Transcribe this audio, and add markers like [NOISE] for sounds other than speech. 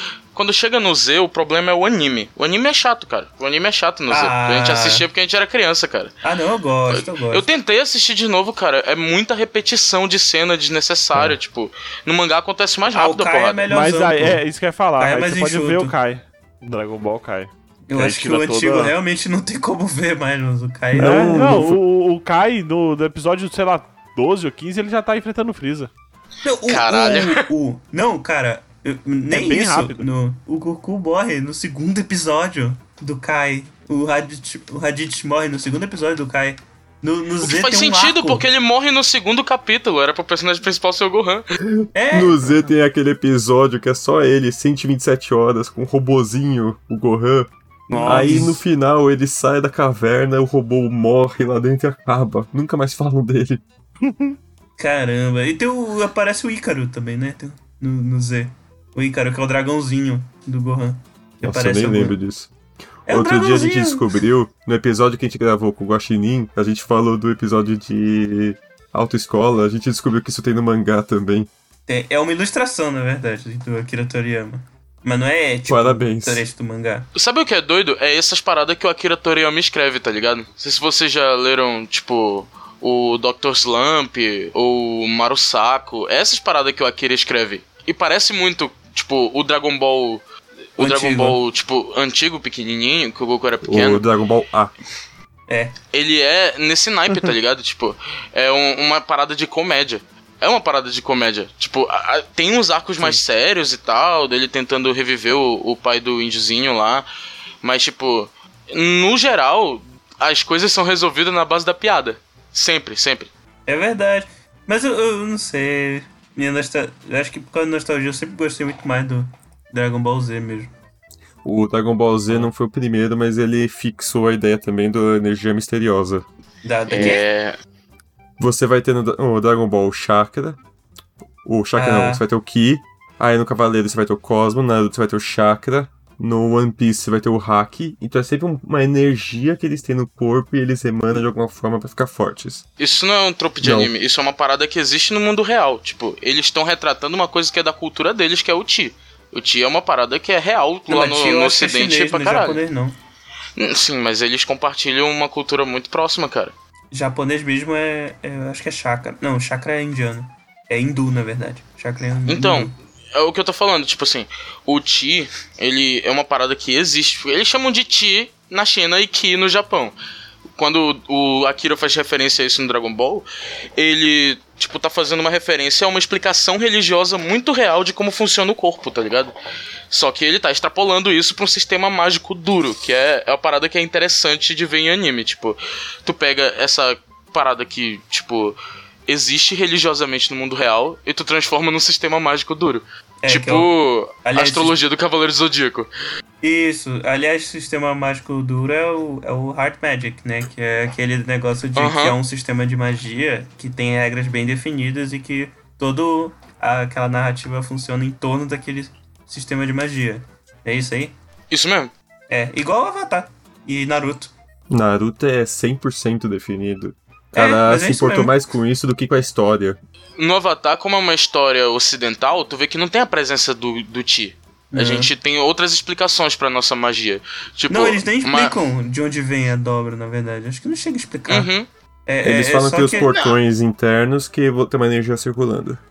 Quando chega no Z, o problema é o anime. O anime é chato, cara. O anime é chato no Z. Ah. A gente assistia porque a gente era criança, cara. Ah, não, eu gosto, eu gosto. Eu tentei assistir de novo, cara. É muita repetição de cena desnecessária. Tipo, no mangá acontece mais É. Ah, o rápido a Kai é porrada. melhor. Mas aí, é isso que eu ia falar. Kai é aí mais você pode enxuto. ver o Kai. Dragon Ball Kai. Eu acho que o antigo toda- realmente não tem como ver mais, mas o Kai Não, É, não. não, o, o Kai, no, do episódio, sei lá, 12 ou 15, ele já tá enfrentando o Freeza. Não, o, Caralho. O, o- não, cara, eu- nem É bem isso. rápido. No, o Goku morre no segundo episódio do Kai. O Raditz, o Raditz morre no segundo episódio do Kai. No, no O Z que faz tem um sentido, arco. porque ele morre no segundo capítulo. Era pro personagem principal ser o Gohan. É, No Z tem aquele episódio que é só ele, 127 horas, com o robozinho, o Gohan. Nossa. Aí no final ele sai da caverna, o robô morre lá dentro e acaba. Nunca mais falam dele. [LAUGHS] caramba. E tem o, aparece o Ícaro também, né? No, no Z. O Ícaro, que é o dragãozinho do Gohan. Que Nossa, eu nem algum- lembro disso. É Outro dia a gente descobriu, no episódio que a gente gravou com o Guaxinim, a gente falou do episódio de autoescola, a gente descobriu que isso tem no mangá também. É, é uma ilustração, na verdade, do Akira Toriyama. Mas não é, tipo, Parabéns. trecho do mangá. Sabe o que é doido? É essas paradas que o Akira Toriyama escreve, tá ligado? Não sei se vocês já leram, tipo, o Dr. Slump ou o Marusako. É essas paradas que o Akira escreve. E parece muito, tipo, o Dragon Ball. O Antigo. Dragon Ball, tipo, antigo, pequenininho, que o Goku era pequeno. O Dragon Ball A. É. Ele é nesse naipe, tá [LAUGHS] ligado? tipo, é um- uma parada de comédia. É uma parada de comédia. Tipo, a- a- tem uns arcos mais sérios e tal, dele tentando reviver o, o pai do índiozinho lá. Mas, tipo, no geral, as coisas são resolvidas na base da piada. Sempre, sempre. É verdade. Mas eu, eu não sei. Minha nostal... eu Acho que por causa da nostalgia eu sempre gostei muito mais do Dragon Ball Z mesmo. O Dragon Ball Z não foi o primeiro, mas ele fixou a ideia também da energia misteriosa. Da, da? É. Você vai ter no, no Dragon Ball o Chakra. O Chakra Ah. não, você vai ter o Ki. Aí no Cavaleiro você vai ter o Cosmo, no Naruto você vai ter o Chakra. No One Piece você vai ter o Haki. Então é sempre um- uma energia que eles têm no corpo e eles emanam de alguma forma pra ficar fortes. Isso não é um trope de Não. anime, isso é uma parada que existe no mundo real. Tipo, eles estão retratando uma coisa que é da cultura deles, que é o Ti. O Ti é uma parada que é real Não, lá no, no é ocidente chinês, pra é caralho. japonês não. Hum, Sim, mas eles compartilham uma cultura muito próxima, cara. Japonês mesmo é, é- acho que é chakra. Não, chakra é indiano. É hindu, na verdade. Chakra é hindu. Então, é o que eu tô falando, tipo assim, o Ti, ele é uma parada que existe. Eles chamam de Ti na China e Ki no Japão. Quando o Akira faz referência a isso no Dragon Ball, ele, tipo, tá fazendo uma referência a uma explicação religiosa muito real de como funciona o corpo, tá ligado? Só que ele tá extrapolando isso pra um sistema mágico duro, que é, é uma parada que é interessante de ver em anime. Tipo, tu pega essa parada que, tipo, existe religiosamente no mundo real e tu transforma num sistema mágico duro. É, que tipo, é o- a aliás, astrologia do Cavaleiro do Zodíaco. Isso. Aliás, o sistema mágico duro é o, é o Heart Magic, né? Que é aquele negócio de que é um sistema de magia que tem regras bem definidas e que toda aquela narrativa funciona em torno daquele sistema de magia. É isso aí? Isso mesmo. É, igual Avatar e Naruto. Naruto é 100% definido. O É, cara mas é se importou mesmo. mais com isso do que com a história. No Avatar, como é uma história ocidental, tu vê que não tem a presença do, do Ti. A Uhum. gente tem outras explicações pra nossa magia. Tipo, não, eles nem uma- explicam de onde vem a dobra, na verdade. Acho que não chega a explicar. Uhum. É, Eles é- é falam só que os portões internos que tem uma energia circulando.